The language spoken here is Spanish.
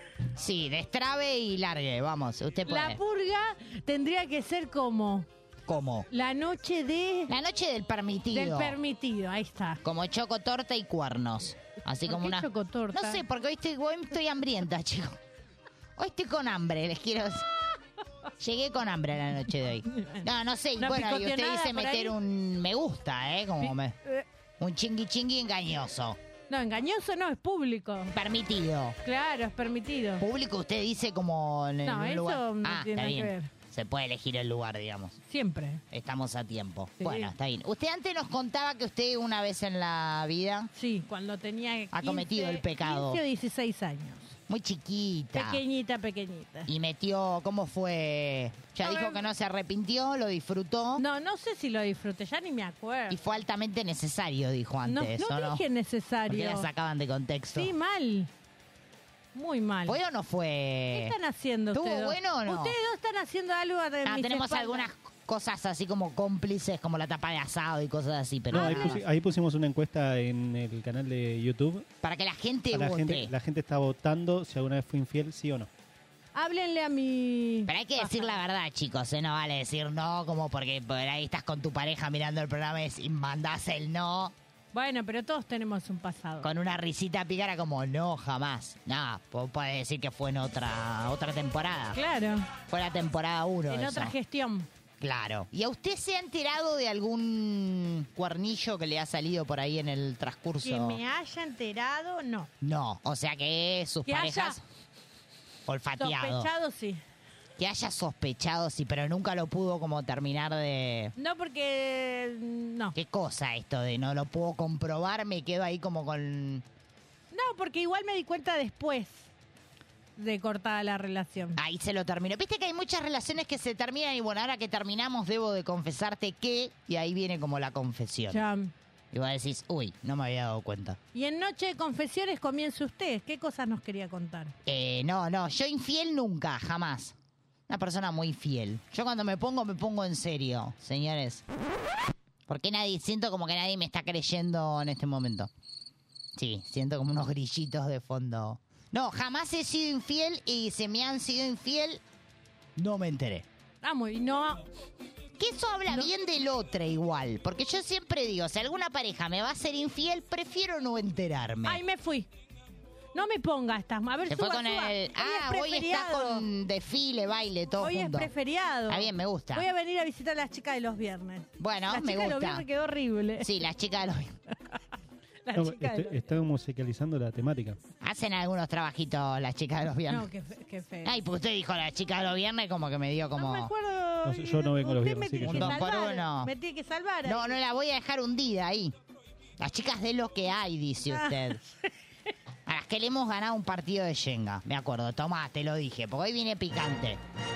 Sí, destrabe y largue, vamos. Usted puede. la purga, tendría que ser como ¿Cómo? la noche de La noche del permitido. del permitido, ahí está. como choco torta y cuernos. Así ¿Por como qué una. chocotorta? No sé, porque hoy estoy, hoy estoy hambrienta, chicos. Hoy estoy con hambre, les quiero. decir. Llegué con hambre a la noche de hoy. No, no sé. y No bueno, y picoteó usted nada dice por meter ahí. un me gusta, ¿eh? Como me- Eh, un chingui chingui engañoso. No, engañoso no, es público. Permitido. Claro, es permitido. Público, usted dice como en No, un eso lugar. no ah, tiene está nada que bien. ver. Se puede elegir el lugar, digamos. Siempre. Estamos a tiempo. Sí. Bueno, está bien. Usted antes nos contaba que usted una vez en la vida, Sí, cuando tenía 15, cometido el pecado. 15 o 16 años. muy chiquita. Pequeñita, pequeñita. Y metió, ¿cómo fue? Ya A dijo ver. que no se arrepintió, lo disfrutó No, no sé si lo disfruté, ya ni me acuerdo. y fue altamente necesario, dijo No, antes. no ¿o dije Porque necesario. la sacaban de contexto. Sí, mal. Muy mal. ¿Fue o no ¿Qué fue? están haciendo eh, ¿Estuvo ustedes? dos? bueno o no? Ustedes dos están haciendo algo a Ah, tenemos algunas cosas así como cómplices, como la tapa de asado y cosas así, pero Ah, No, ahí, nada más. pusi- ahí pusimos una encuesta en el canal de YouTube. para que la gente A la, vote. gente, la gente está votando si alguna vez fue infiel, sí o no. Háblenle a mi. Pero hay que decir la verdad, chicos, ¿eh? no vale decir no, como porque por ahí estás con tu pareja mirando el programa y si mandás el no Bueno, pero todos tenemos un pasado. con una risita pícara como no, jamás. Nada, vos podés decir que fue en otra otra temporada. Claro. Fue la temporada 1. en otra gestión. Claro. ¿Y a usted se ha enterado de algún cuernillo que le ha salido por ahí en el Que transcurso? me haya enterado, no. No, o sea que sus Que parejas haya olfateado. Sospechado, sí. Que haya sospechado, sí, pero nunca lo pudo como terminar de... No, porque. No. ¿Qué cosa esto de no lo puedo comprobar? Me quedo ahí como con... No, porque igual me di cuenta después de cortada la relación. Ahí se lo termino. Viste que hay muchas relaciones que se terminan y bueno, ahora que terminamos debo de confesarte que... Y ahí viene como la confesión. Ya. Y vos decís, uy, no me había dado cuenta. Y en Noche de Confesiones comience usted. ¿Qué cosas nos quería contar? Eh, no, no, yo infiel nunca, jamás. Una persona muy fiel. Yo cuando me pongo, me pongo en serio, señores. Porque nadie, siento como que nadie me está creyendo en este momento. Sí, siento como unos grillitos de fondo. No, jamás he sido infiel y se me han sido infiel, no me enteré. Vamos, y Ah, no. Que eso habla bien del otro igual. Porque yo siempre digo, si alguna pareja me va a ser infiel, prefiero no enterarme. Ay, me fui. No me ponga estas. A ver, Se fue suba, con suba. el. Hoy Ah, es hoy está preferiado. con desfile, baile, todo Hoy junto. es preferiado. Está bien, me gusta. Voy a venir a visitar a las chicas de los viernes. Bueno, las me chicas de los gusta. viernes quedó horrible. Sí, las chicas lo- Las No, chicas de estoy- los- estamos musicalizando la temática. hacen algunos trabajitos las chicas de los viernes. No, qué, fe- qué feo. Ay, pues usted dijo las chicas de los viernes como que me dio no como... me acuerdo. No sé, yo no vengo los Usted viernes, me así tiene que que yo no. Dos por salvar. uno. Me tiene que salvar. eh. No, no la voy a dejar hundida ahí. Las chicas de lo que hay, dice Ah. usted. A las que le hemos ganado un partido de Shenga, me acuerdo. Tomá, te lo dije, porque hoy viene picante.